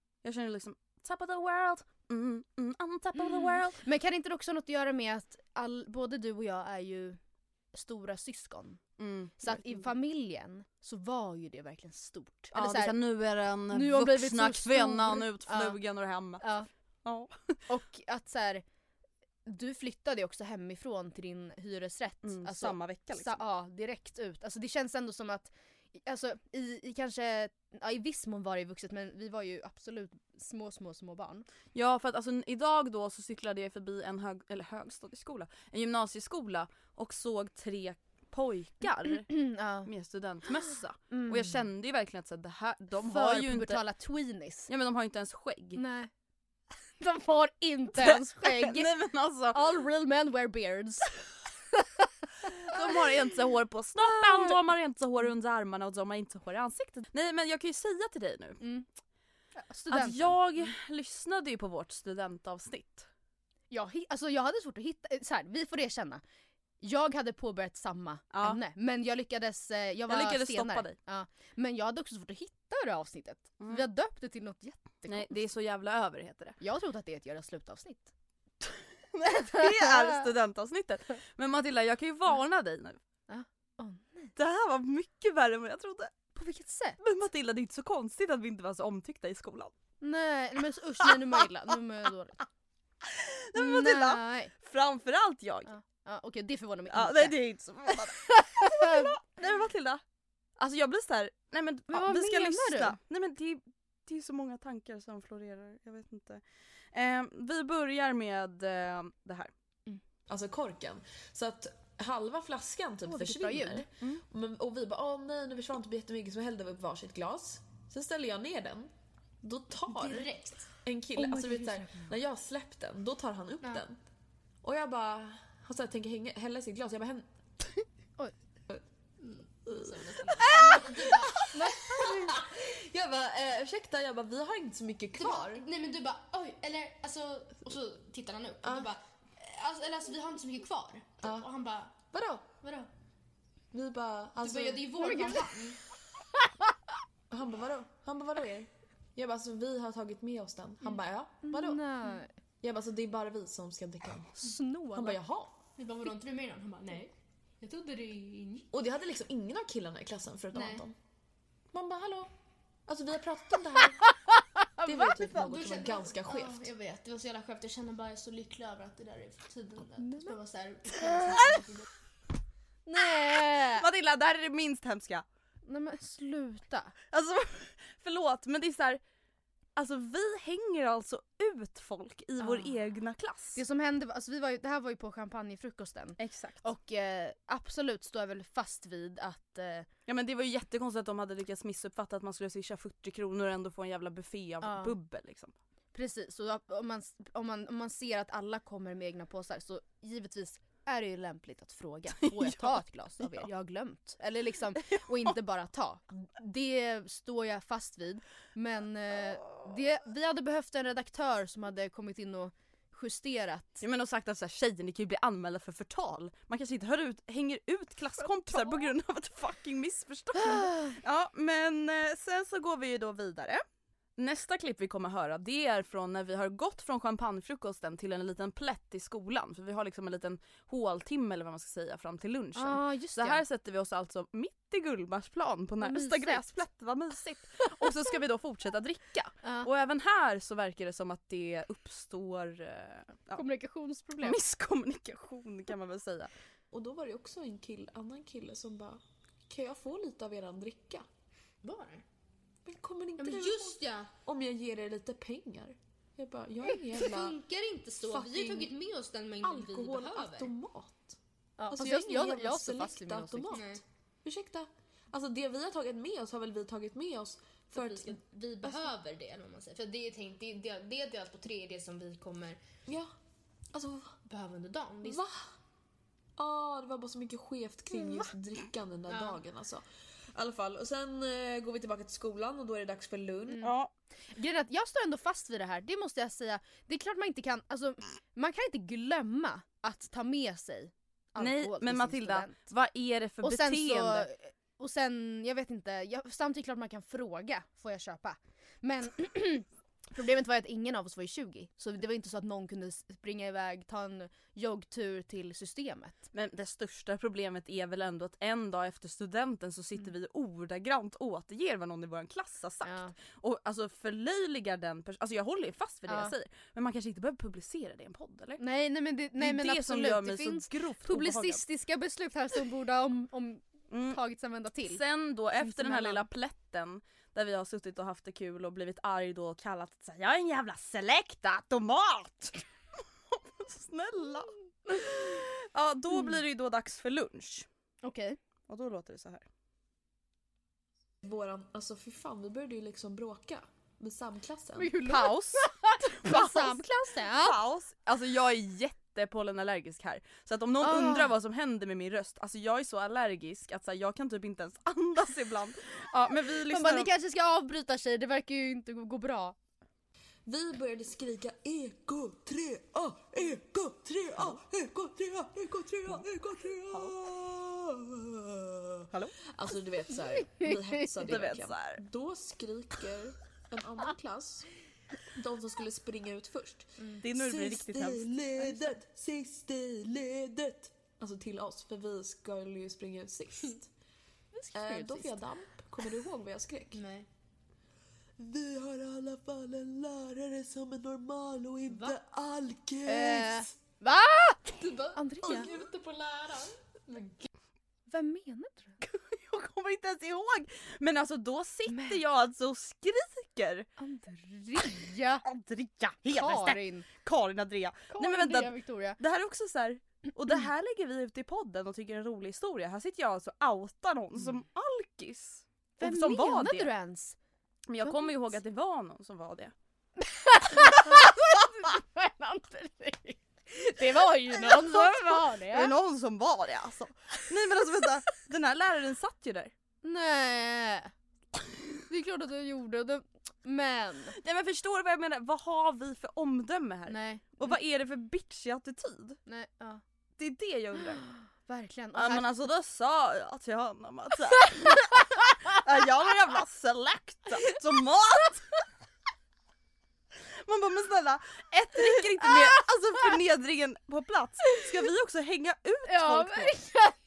Jag känner liksom top of the world, mm, mm, I'm top of the Mm. world. Men kan inte det också ha något att göra med att all, både du och jag är ju stora syskon. Mm. Så att i familjen så var ju det verkligen stort. Ja, Eller det så är här, så här, nu är den Nu har hon blivit vuxna så stor. kvinnan Ja. utflugen ur hemmet. ja. Ja. Och att så här, du flyttade ju också hemifrån till din hyresrätt. Mm, alltså, samma vecka liksom. sa- ja, direkt ut. Alltså det känns ändå som att, alltså i, i kanske, ja i viss mån var det ju vuxet men vi var ju absolut små små små barn. Ja för att alltså, idag då så cyklade jag förbi en hög, eller högstadieskola, en gymnasieskola och såg tre pojkar ja. med studentmössa. Mm. Och jag kände ju verkligen att så här, det här, de För har ju inte, pubertala tweenies. ja men de har ju inte ens skägg. Nej. De har inte ens skägg. Nej men alltså All real men wear beards. de har inte hår på snoppen, de har inte hår under armarna och de har inte hår i ansiktet. Nej men jag kan ju säga till dig nu Studenten. Mm. att jag lyssnade ju på vårt studentavsnitt. Jag, hi- alltså jag hade svårt att hitta, eh, så här, vi får erkänna. Jag hade påbörjat samma Ja. ämne men jag lyckades, eh, jag var lyckades stoppa senare. dig. Ja. Men jag hade också svårt att hitta det här avsnittet. Mm. Vi har döpt det till något jättekonstigt. Nej det är så jävla över heter det. Jag trodde att det är ett göra slut-avsnitt. Det är studentavsnittet. Men Matilda jag kan ju varna dig nu. Mm. Ja. Åh, Det här var mycket värre än vad jag trodde. På vilket sätt? Men Matilda det är inte så konstigt att vi inte var så omtyckta i skolan. Nej men usch nej, nu mår jag illa, nu mår jag dåligt. Nej men Matilda! Nej. Framförallt jag. Ja. Ja, Okej det förvånar mig Ja, inte. nej det är inte så förvånande. Nej men Matilda. Alltså jag blir såhär, nej men, Men ja, vad vi ska menar lyssna. du? Nej men det, det är så många tankar som florerar, jag vet inte. Eh, vi börjar med eh, det här. alltså korken. Så att halva flaskan typ Åh, vilket bra ljud. Mm. försvinner. Men, och vi bara åh nej nu försvann typ jättemycket så hällde vi upp varsitt glas. Sen ställer jag ner den. Då tar en kille, alltså vet, såhär, när jag har släppt den, då tar han upp den. Och jag bara, han såhär, tänker hänga, hälla i sitt glas. Jag bara, hän- Oj. jag bara eh, ursäkta, jag bara, vi har inte så mycket kvar. Nej men du bara oj, eller alltså, och så tittar han upp och du bara, eh, alltså, eller alltså vi har inte så mycket kvar. Typ. Och han bara, Vadå? vadå? Vi bara, alltså, Du bara, ja, det är ju vår champagne. han bara vadå? Han bara vadå er? Jag bara alltså vi har tagit med oss den. Han bara ja, Mm. vadå? Nej. Jag bara alltså det är bara vi som ska dricka den. Han bara Snåla. jaha. Vi bara, vadå inte du med i den? Han bara, nej. Jag trodde det ingick. Och det hade liksom ingen av killarna i klassen förutom Nej. Anton. Man bara hallå? Alltså vi har pratat om det här. Det var ju typ något som var ganska Ja, skevt. jag vet, det var så jävla skevt. Jag känner bara jag är så lycklig över att det där är för tiden. där. Så jag var så här, jag känner så här- Nej. Matilda det här är det minst hemska. nej men sluta. Alltså förlåt men det är såhär, alltså vi hänger alltså ut folk i Ah. vår egna klass. Det som hände, var- alltså vi var ju, det här var ju på champagnefrukosten. Exakt. Och eh, absolut står jag väl fast vid att eh, Ja men det var ju jättekonstigt att de hade lyckats missuppfatta att man skulle swisha 40 kronor och ändå få en jävla buffé av Ja. bubbel liksom. precis, så om, man, om, man, om man ser att alla kommer med egna påsar så givetvis är det ju lämpligt att fråga. Får jag ta ett glas av er? Jag har glömt. Eller liksom, och inte bara ta. Det står jag fast vid. Men eh, det, vi hade behövt en redaktör som hade kommit in och justerat. Jag menar och sagt att så här, tjejer ni kan ju bli anmälda för förtal. Man kanske inte hör ut, hänger ut klasskompisar på grund av ett fucking missförstånd. ja men eh, sen så går vi ju då vidare. Nästa klipp vi kommer höra det är från när vi har gått från champagnefrukosten till en liten plätt i skolan. För vi har liksom en liten håltimme eller vad man ska säga fram till lunchen. ah, just Så här sätter vi oss alltså mitt i Gullmarsplan på närmsta mysigt. gräsplätt, vad mysigt. Och så ska vi då fortsätta dricka. Ja. Och även här så verkar det som att det uppstår eh, ja, Kommunikationsproblem. misskommunikation kan man väl säga. Och då var det också en kill, annan kille som bara “Kan jag få lite av eran dricka?” Var det? Men kommer Ja, inte men du just ja! Om jag ger er lite pengar? Jag bara, jag är ingen Det jävla funkar inte så. Vi har ju fucking tagit med oss den mängden vi behöver. alkoholautomat. Ja, alltså fast jag är jag- ingen jag- jävla jag står fast vid min åsikt. selektaautomat. Nej. Ursäkta? Alltså det vi har tagit med oss har väl vi tagit med oss för att... Vi behöver det, eller vad man säger. För det är, tänkt, det, det, det är delat på tre, det som vi kommer Ja. Alltså, behöva under dagen. Det är- va? Ja, det var bara så mycket skevt Mm. kring just drickan den där Ja. dagen alltså. I alla fall, och sen eh, går vi tillbaka till skolan och då är det dags för lunch. Mm. Ja. Grejen är att jag står ändå fast vid det här, det måste jag säga. Det är klart man inte kan, alltså man kan inte glömma att ta med sig Nej alkohol till men sin Matilda, student. vad är det för och sen beteende? så, och sen, jag vet inte, jag, samtidigt klart man kan fråga, får jag köpa? Men problemet var ju att ingen av oss var ju 20, så det var inte så att någon kunde springa iväg, ta en joggtur till systemet. Men det största problemet är väl ändå att en dag efter studenten så sitter vi och ordagrant återger vad någon i vår klass har sagt. Ja. Och alltså förlöjligar den personen, alltså jag håller ju fast vid det Ja. jag säger. Men man kanske inte behöver publicera det i en podd eller? Nej, nej men, det, det nej, är men det absolut, som gör mig det finns så grovt obehaglig. publicistiska beslut här som borde ha om, om Mm. tagits en vända till. Sen då efter den här Sinsemellan. lilla plätten där vi har suttit och haft det kul och blivit arg då och kallat så här, jag är en jävla selekta automat. Snälla. Ja då Mm. blir det ju då dags för lunch. Okej. Och då låter det så här. Våran, alltså för fan vi började ju liksom bråka med samklassen. Paus. Paus. Samklassen, ja. Paus. Alltså jag är jättepollenallergisk här. Så att om någon Ah. undrar vad som händer med min röst, alltså jag är så allergisk att så här, jag kan typ inte ens andas ibland. Ja men vi Man lyssnar bara, ni kanske ska avbryta tjejer, det verkar ju inte gå gå bra. Vi började skrika eko 3A, eko 3A, eko 3A, eko 3A, eko 3A. Hallå? Alltså du vet såhär, vi hetsade Du vet verkligen. så här. Då skriker en annan klass, de som skulle springa ut först. Det är nu det blir riktigt Sista hemskt. ledet, sista ledet. Alltså till oss, för vi skulle ju springa ut sist. springa Eh, ut då får sist. jag damp. Kommer du ihåg vad jag skrek? Nej. Vi har i alla fall en lärare som är normal och inte alkis! Eh, Va? Du bara, Andrea, "Åh, ute på läraren. vem menar du? Jag kommer inte ens ihåg! Men alltså då sitter jag alltså och skriker! Andrea! Andrea Karin! Karin Andrea! Nej men Karin, vänta, Andrea, Victoria. Mm. det här är också så här. och det här lägger vi ut i podden och tycker är en rolig historia. Här sitter jag alltså och outar någon som alkis. Och Mm. Vem som menade var det. du ens? Men jag Jag kommer vet. ihåg att det var någon som var det. Det var ju någon som var Det är det. någon som var det alltså. Nej men alltså vänta, den här läraren satt ju där. Nej. Det är klart att jag gjorde det. Men. Nej men förstår du vad jag menar? Vad har vi för omdöme här? Nej. Och vad är det för bitchig attityd? Nej. Ja. Det är det jag undrar. Verkligen. Och Ja här, men alltså då sa jag till honom att så här, "Ja, jag var jävla selekta som mat. Man bara men snälla, ett räcker inte med alltså förnedringen på plats. Ska vi också hänga ut ja, folk nu? verkligen.